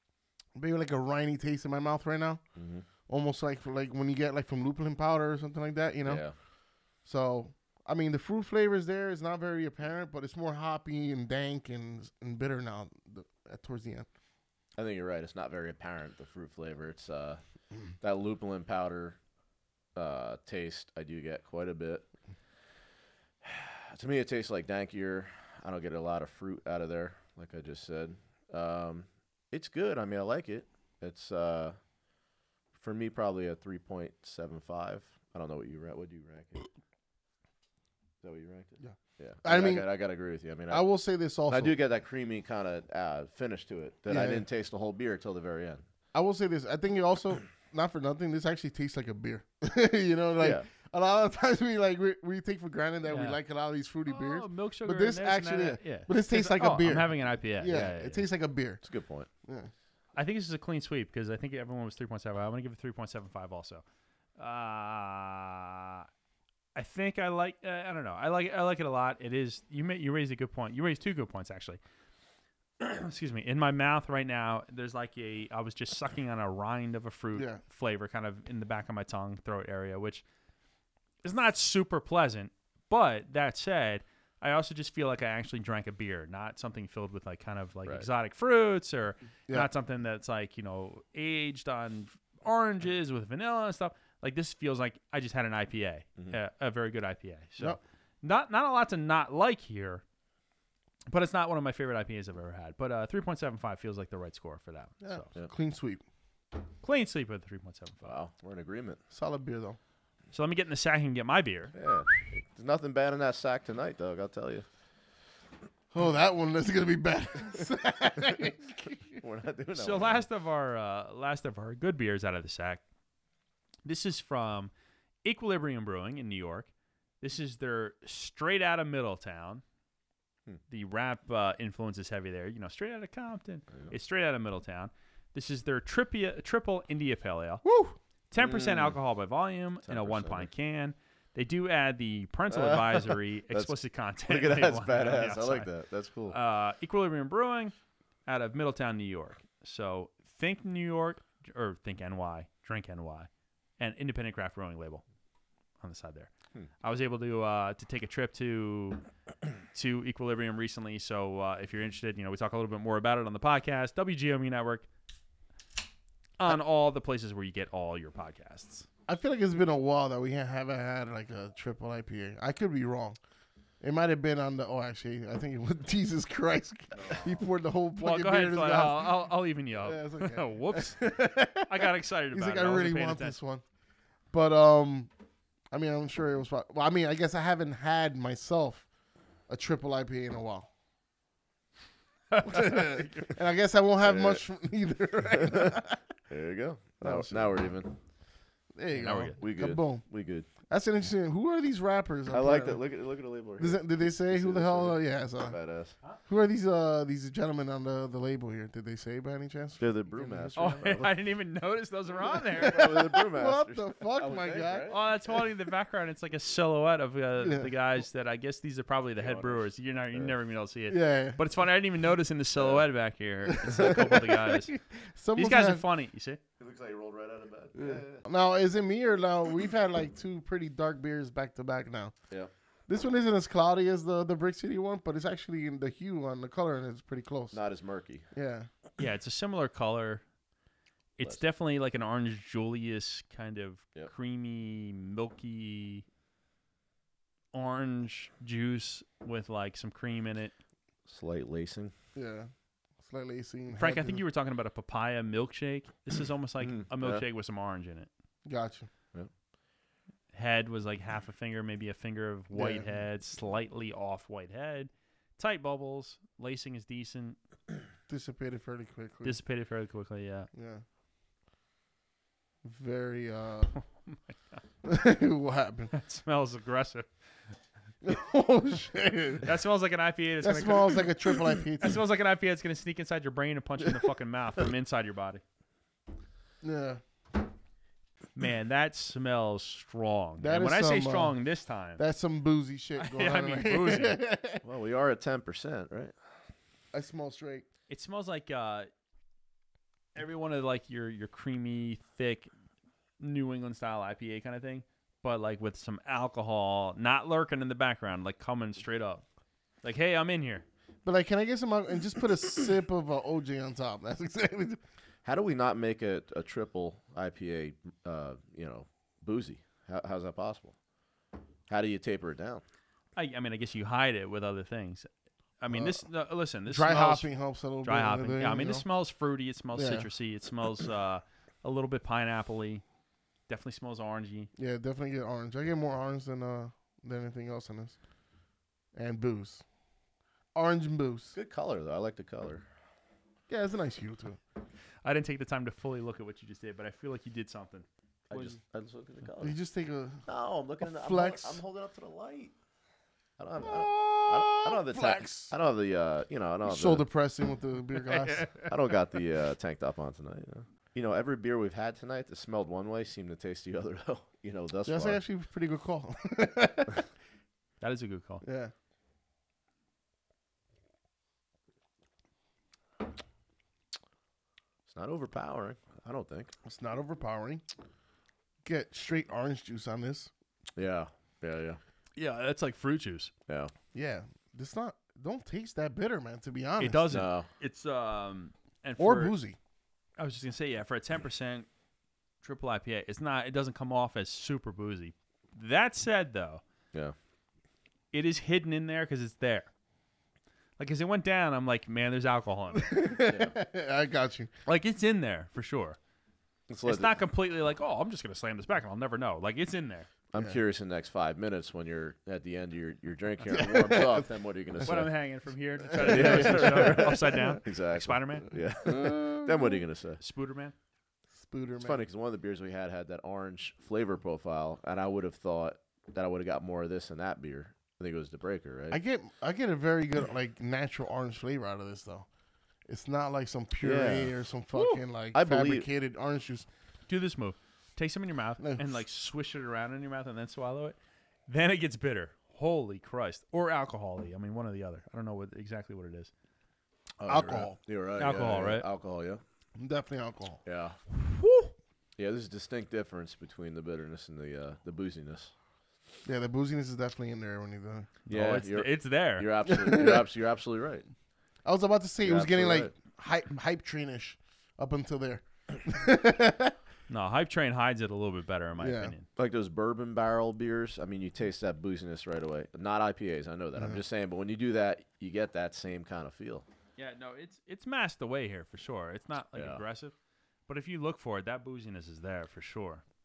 maybe like a riny taste in my mouth right now, Mhm. almost like like when you get like from lupulin powder or something like that, you know. Yeah, So I mean, the fruit flavor is there. It's not very apparent, but it's more hoppy and dank and and bitter now the, at, towards the end. I think you're right. It's not very apparent the fruit flavor. It's uh, that lupulin powder uh, taste. I do get quite a bit. to me, it tastes like dankier. I don't get a lot of fruit out of there, like I just said. Um, it's good. I mean, I like it. It's uh, for me probably a three point seven five. I don't know what you rank. What do you rank it? Is that what you ranked it? Yeah. Yeah. I mean- got- I, gotta agree with you. I mean, I will say this also. I do get that creamy kind of uh, finish to it that I Yeah. didn't taste the whole beer till the very end. I will say this. I think it also not for nothing. This actually tastes like a beer. you know, like Yeah. a lot of times we like we, we take for granted that we Yeah. like a lot of these fruity beers. Oh, milk sugar. But in this this and actually- that- uh, yeah. but this It's- tastes like a oh, beer. I'm having an IPA. Yeah, Yeah, yeah, yeah. it tastes like a beer. It's a good point. Yeah. I think this is a clean sweep because I think everyone was 3.7. I want to give it 3.75 also. Uh, I think I like. Uh, I don't know. I like. I like it a lot. It is. You ma- you raised a good point. You raised two good points actually. Excuse me. In my mouth right now, there's like a. I was just sucking on a rind of a fruit Yeah. flavor, kind of in the back of my tongue, throat area, which is not super pleasant. But that said, I also just feel like I actually drank a beer, not something filled with like kind of like Right. exotic fruits or Yeah. not something that's like you know aged on oranges with vanilla and stuff. Like this feels like I just had an IPA, a, a very good IPA. So Mm-hmm. Yep. not not a lot to not like here, but it's not one of my favorite IPAs I've ever had. But uh, three point seven five feels like the right score for that. One, Yeah. So Yeah. Clean sweep. clean sleep with three point seven five. Wow, we're in agreement. Solid beer though. So let me get in the sack and get my beer. Yeah, there's nothing bad in that sack tonight, Doug. I'll tell you, Oh, that one is gonna be bad. we're not doing that. So one. last of our uh, last of our good beers out of the sack. This is from Equilibrium Brewing in New York. This is their straight out of Middletown. Hmm. The rap uh, influence is heavy there. You know, straight out of Compton. It's straight out of Middletown. This is their tripia, triple India Pale Ale. Woo! Ten percent Mm. alcohol by volume in a 10%. one pint can. They do add the parental advisory That's- explicit content. look at that. label That's on the badass. I outside like that. That's cool. uh, Equilibrium Brewing out of Middletown, New York. So think New York or think NY, drink NY, and independent craft brewing label on the side there. Hmm. I was able to uh, to take a trip to to Equilibrium recently. So uh, if you're interested, you know we talk a little bit more about it on the podcast WGME E Network on all the places where you get all your podcasts. I feel like it's been a while that we ha- haven't had like a triple IPA. I could be wrong. It might have been on the. Oh, actually, I think it was Jesus Christ. he poured the whole Well, fucking go beer ahead. in his Phil, I'll, glass. I'll, I'll even you up. Yeah, it's okay. Whoops, I got excited He's about like, it. I wasn't really paying want attention. this one. But um, I mean, I'm sure it was. prob- Well, I mean, I guess I haven't had myself a triple IPA in a while. and I guess I won't have much either. right? there you go. Oh, Now, shit. now we're even. There you Now go. we're good. We good. Boom. We good. That's an interesting. Who are these rappers? I like that. Look at look at the label. Right Does here. it, did they say You who see the this hell? right Uh, yeah, I saw it. Badass. Who are these uh these gentlemen on the, the label here? Did they say by any chance? They're the Damn, that's brewmasters. Oh, bro. I didn't even notice those were on there. They're the What brewmasters. the I fuck, would my think, guy? right? Oh, that's funny in the background. It's like a silhouette of uh, Yeah. the guys that I guess these are probably the head Jonas. brewers. You're not, you're Yeah. never gonna be able to see it. Yeah. But it's funny. I didn't even notice in the silhouette back here. It's a couple of the guys. Some These of guys are them- funny. You see? It looks like he rolled right out of bed. Now is it me or now we've had like two pretty dark beers back to back now. Yeah. This one isn't as cloudy as the the Brick City one, but it's actually in the hue on the color and it's pretty close. Not as murky. Yeah. Yeah, it's a similar color. It's Bless. definitely like an orange Julius kind of Yep. creamy, milky orange juice with like some cream in it. Slight lacing. Yeah. Slightly seen. Frank, I think you were talking about a papaya milkshake. This is almost like Mm, a yeah. milkshake with some orange in it. Gotcha. Head was like half a finger, maybe a finger of white Yeah. head, slightly off white head. Tight bubbles, lacing is decent, Dissipated fairly quickly. dissipated fairly quickly. Yeah, yeah. Very uh Oh what happened? that smells aggressive. oh shit. That smells like an IPA. That's That gonna come- smells like a triple IP. That smells like an IPA that's gonna sneak inside your brain and punch you in the fucking mouth from inside your body. Yeah. Man, that smells strong. That and when is I say some, uh, strong this time, That's some boozy shit going I on. mean right boozy. Well, we are at ten percent, right? I smell straight. it smells like uh, every one of like your your creamy, thick New England style IPA kind of thing, but like with some alcohol, not lurking in the background, like coming straight up. Like, hey, I'm in here. But like, can I get some al- and just put a sip of uh, OJ on top? That's exactly. The, How do we not make a, a triple IPA? Uh, you know, boozy. How, how's that possible? How do you taper it down? I, I mean, I guess you hide it with other things. I mean, this. Uh, listen, this dry smells, hopping helps a little dry bit. hopping. there, yeah, I you mean, this know? smells fruity. It smells Yeah. citrusy. It smells uh, a little bit pineapple-y. Definitely smells orangey. yeah, definitely get orange. I get more orange than uh than anything else in this, and booze, orange and booze. Good color though. I like the color. Yeah, it's a nice hue too. I didn't take the time to fully look at what you just did, but I feel like you did something. I What just I just look at the Oh, color. You just take a No, I'm looking at the I'm hol- flex. I'm, holding up to the light. I don't have. I don't, I don't, I don't have the tank. Flex. I don't have the. Uh, you know, I don't. Have shoulder the, pressing with the beer glass. I don't got the uh, tank top on tonight. You know? you know, every beer we've had tonight that smelled one way seemed to taste the other. though. you know, thus That's far. actually a pretty good call. That is a good call. yeah. It's not overpowering. I don't think. It's not overpowering. Get straight orange juice on this. Yeah. Yeah. Yeah. Yeah, that's like fruit juice. Yeah. Yeah, it's not. Don't taste that bitter, man. To be honest, It doesn't. No. It's um and Or for, boozy. I was just gonna say yeah for a ten percent triple IPA, it's not. It doesn't come off as super boozy. That said, though, Yeah. it is hidden in there because it's there. Like as it went down, I'm like, man, there's alcohol in it. I got you. like it's in there for sure. Let's It's let not completely like, oh, I'm just gonna slam this back and I'll never know. Like it's in there. the- I'm curious in the next five minutes when you're at the end of your, your drink here and it warms up, then what are you going to What I'm say? hanging from here to try to do this to the show, upside down. Exactly. Spider Man, Yeah. then what are you going to say? Spooder Man. Spooder, Um, It's man. funny because one of the beers we had had that orange flavor profile, and I would have thought that I would have got more of this in that beer. I think it was the breaker, right? I get I get a very good like natural orange flavor out of this though. It's not like some puree or some fucking like I believe- fabricated orange juice. Do this move. Take some in your mouth No. and like swish it around in your mouth and then swallow it. Then it gets bitter. Holy Christ! Or alcohol-y. I mean, one or the other. I don't know what exactly what it is. Oh, Alcohol. You're right. You're right. Alcohol, yeah, yeah. right? Alcohol, yeah. Definitely alcohol. Yeah. Yeah, there's a distinct difference between the bitterness and the uh, the booziness. Yeah, the booziness is definitely in there when you do it. oh, Yeah, it's, you're, it's there. you're absolutely you're, abs- you're absolutely right. I was about to say it You're was getting like absolutely hype hype trainish up until there. No, hype train hides it a little bit better in my Yeah. opinion. Like those bourbon barrel beers, I mean, you taste that booziness right away. Not IPAs, I know that. I'm just saying, but when you do that, you get that same kind of feel. Yeah, no, it's it's masked away here for sure. It's not like Yeah. aggressive, but if you look for it, that booziness is there for sure.